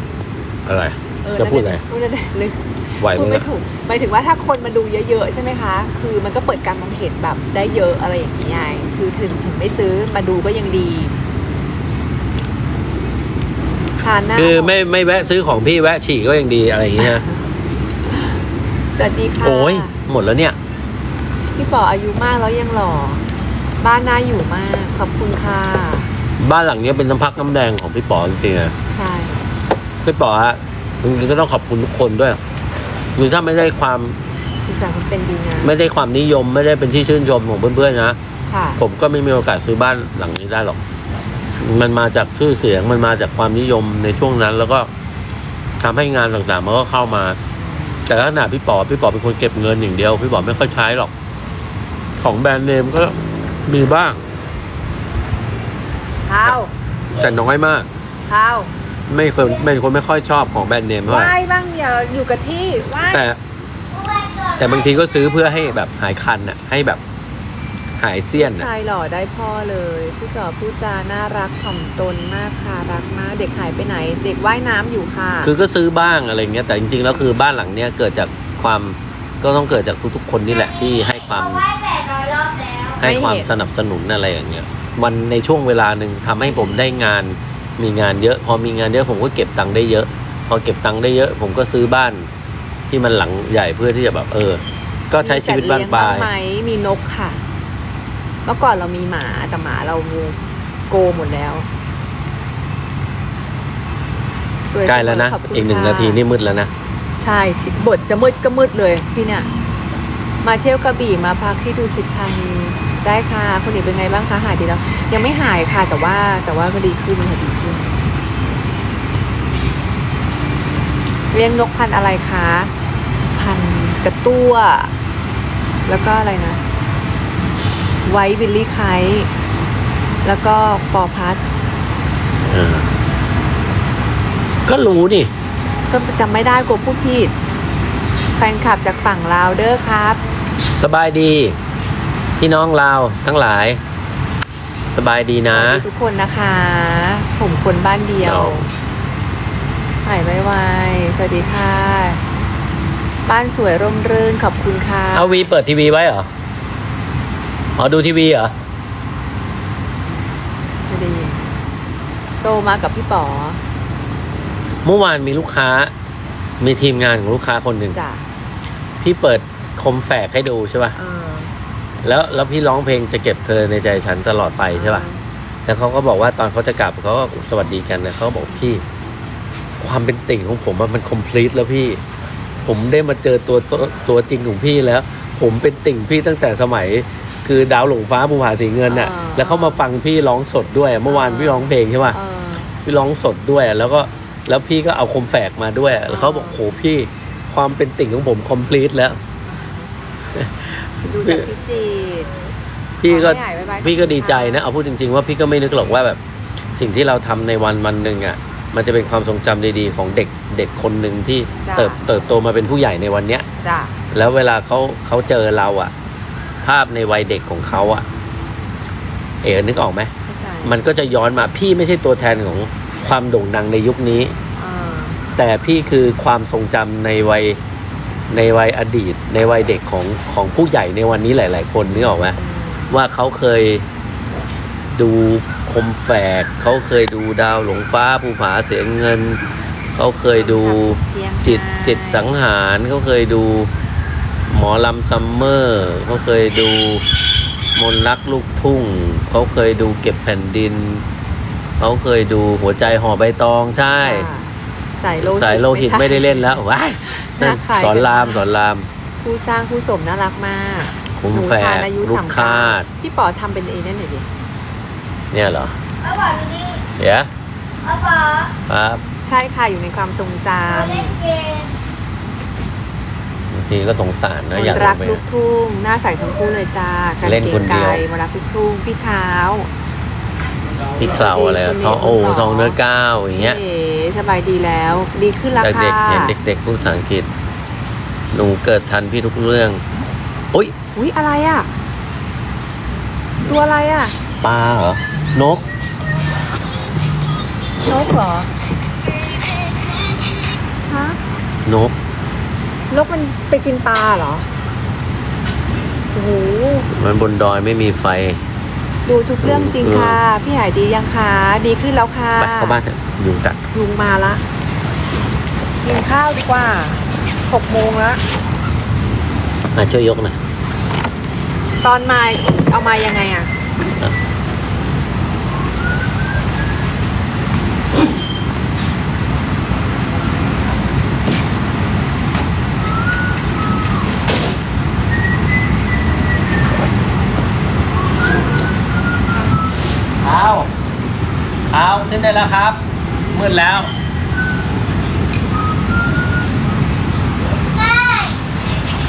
อะไร เออจะพูดอะไรพูดอะไรลึกไหวไหพูดมไม่ล่ะถูกหมายถึงว่าถ้าคนมาดูเยอะๆใช่ไหมคะ คือมันก็เปิดการมองเห็นแบบได้เยอะอะไรอย่างนี้ไงคือถึงถึงไม่ซื้อมาดูก็ยังดีทานหน้าคือไม่ไม่แวะซื้อของพี่แวะฉี่ก็ยังดีอะไรอย่างเงี้ยสวัสดีค่ะโอ้ยหมดแล้วเนี่ย พี่ป๋ออายุมากแล้วยังหล่อบ้านน่าอยู่มากขอบคุณค่ะ บ้านหลังเนี้ยเป็นน้ำพักน้ำแดงของพี่ป๋อจริงๆอะใช่ พี่ป๋อฮะจริงๆก็ต้องขอบคุณทุกคนด้วยหรือถ้าไม่ได้ความพี่สาวมันเป็นดีงามไม่ได้ความนิยมไม่ได้เป็นที่ชื่นชมของเพื่อนๆนะค่ะผมก็ไม่มีโอกาสซื้อบ้านหลังนี้ได้หรอกมมันมาจากชื่อเสียงมันมาจากความนิยมในช่วงนั้น แล้วก็ทำให้งานต่างๆมันก็เข้ามา แต่ขณะพี่ป๋อพี่ป๋อเป็นคนเก็บเงินอย่างเดียว พี่ป๋อไม่ค่อยใช้หรอก ของแบรนด์เนมก็มีบ้าง เท้าแต่น้อยมากเท้าไม่เคยเป็นคนไม่ค่อยชอบของแบรนด์เนมเท่าไหร่ว่ายบ้างอย่าอยู่กับที่ว่ายแต่ แต่บางทีก็ซื้อเพื่อให้แบบหายคันอะ ให้แบบหายเสี้ยนอะ ชายหล่อได้พ่อเลยผู้จอผู้จาน่ารักถ่อมตนมากค่ะรักมากเด็กหายไปไหน เด็กว่ายน้ำอยู่ค่ะ คือก็ซื้อบ้างอะไรเงี้ยแต่จริงๆแล้วคือบ้านหลังเนี้ยเกิดจากความก็ต้องเกิดจากทุกๆคนนี่แหละที่ให้ความเอาไว้แปดร้อยรอบแล้วให้ความไม่เห็นสนับสนุนอะไรอย่างเงี้ย วันในช่วงเวลาหนึ่งทำให้ผมได้งาน มีงานเยอะ พอมีงานเยอะผมก็เก็บตังค์ได้เยอะ พอเก็บตังค์ได้เยอะ ผมก็ซื้อบ้านที่มันหลังใหญ่เพื่อที่จะแบบเออ ก็ใช้ชีวิตบ้านปลายมีสัตว์เลี้ยงบ้างไหมมีนกค่ะ เมื่อก่อนเรามีหมาแต่หมาเราโกหมดแล้วสวยใกล้แล้วนะขบคุณอีกหนึ่งค่ะนาทีนี่มืดแล้วนะ ใช่บทจะมืดก็มืดเลยพี่เนี่ย มาเที่ยวกระบี่มาพักที่ดูสิทธานี ได้ค่ะ คุณหญิงเป็นไงบ้างคะหายดีแล้ว ยังไม่หายค่ะ แต่ว่าแต่ว่าก็ดีขึ้นค่ะดีขึ้น เลี้ยงนกพันธุ์อะไรคะ พันธุ์กระตั้ว แล้วก็อะไรนะ ไวท์บิลลี่ไคท์แล้วก็ปอพัดเออก็รู้นี่ ก็จำไม่ได้กลัวพูดผิด แฟนคลับจากฝั่งลาวเด้อครับ สบายดี พี่น้องเราวทั้งหลาย สบายดีนะ สวัสดีทุกคนนะคะ ผมคนบ้านเดียวเอาหายไวๆสวัสดีค่ะ บ้านสวยร่มรื่นขอบคุณค่ะ เอาวีเปิดทีวีไว้เหรออ๋อดูทีวีเหรอจะดี โตมากับพี่ป๋อ เมื่อวานมีลูกค้า มีทีมงานของลูกค้าคนหนึ่งจ้ะพี่เปิดคมแฝกให้ดูใช่ป่ะเออ แล้วแล้วพี่ร้องเพลงจะเก็บเธอในใจฉันตลอดไปใช่ป่ะแล้วเขาก็บอกว่าตอนเขาจะกลับเขาก็สวัสดีกันนะเขาก็บอกพี่ ความเป็นติ่งของผมอะมันคอมพลีทแล้วพี่ ผมได้มาเจอตัวตัวตัวจริงของพี่แล้ว ผมเป็นติ่งพี่ตั้งแต่สมัย คือดาวหลงฟ้าภูผาสีเงินน่ะ แล้วเขามาฟังพี่ร้องสดด้วย เมื่อวานพี่ร้องเพลงใช่ป่ะเออพี่ร้องสดด้วยแล้วก็แล้วพี่ก็เอาคมแฝกมาด้วย แล้วเขาบอกโหพี่ ความเป็นติ่งของผมคอมพลีทแล้ว ดูจากพี่จีดพี่ก็ขอให้หายไวๆพี่ก็ดีใจนะเอาพูดจริง ๆ ว่าพี่ก็ไม่นึกหรอกว่าแบบสิ่งที่เราทำในวันวันหนึ่งอะมันจะเป็นความทรงจำดีๆ ของเด็กเด็กคนหนึ่งที่จ้ะ เติบเติบโตมาเป็นผู้ใหญ่ในวันเนี้ย จ้ะแล้วเวลาเขาเขาเจอเราอะภาพในวัยเด็กของเขาอะเอ๋นึกออกไหมเข้าใจมันก็จะย้อนมาพี่ไม่ใช่ตัวแทนของความโด่งดังในยุคนี้ เออแต่พี่คือความทรงจำในวัย ในวัยอดีต ในวัยเด็กของของผู้ใหญ่ในวันนี้หลาย ๆ คนนึกออกไหมว่าเขาเคยดูคมแฝกเขาเคยดูดาวหลงฟ้าภูผาเสียงเงิน เขาเคยดูเจียงจิตไฮ้จิตสังหารเขาเคยดูหมอลำซัมเมอร์เขาเคยดูมนต์รักลูกทุ่ง เขาเคยดูเก็บแผ่นดิน เขาเคยดูหัวใจห่อใบตองใช่จ้ะ สายโลหิตสายโลหิตไม่ได้เล่นแล้วว้ายนั่นน่าขายสอนรามสอนรามผู้สร้างผู้สมน่ารักมากคุ้มหนูแฝทานกอายุลูสากมคาดพี่ป๋อทำเป็นเองนั่นหน่อยดิเนี่ยเหรอเอาบอกดูดิเดี๋ยวเอาบอกครับใช่ค่ะอยู่ในความทรงจเอาเล่นเกมบางทีก็สงสารำนะอยากรักไปลูกทุ่งหน้าใสทั้งคู่เลยจ้าการเล่นคนเดียวไกลมารักลูกทุ่งพี่ขาวพี่เคลาอะไรอะทองโอทองเนื้อก้าวอย่างเงี้ยเอ๋ สบายดีแล้ว ดีขึ้นแล้วแต่ค่ะเด็กเห็นเด็กๆพูดภาษาอังกฤษหนูเกิดทันพี่ทุกเรื่องโอ้ยอุ้ยอะไรอะ ตัวอะไรอะ ปลาเหรอนกนกเหรอ ฮะ นกนกมันไปกินปลาเหรอ โอ้โหมันบนดอยไม่มีไฟ ดูทุกเรื่องจริงค่ะ พี่หายดียังคะดีขึ้นแล้วค่ะไปเข้าบ้านเถอะยุงกัดยุงมาละกินข้าวดีกว่าหกโมงแล้วมาช่วยยกหน่อยตอนมาเอามายังไงอะ เอาได้แล้วครับ มืดแล้ว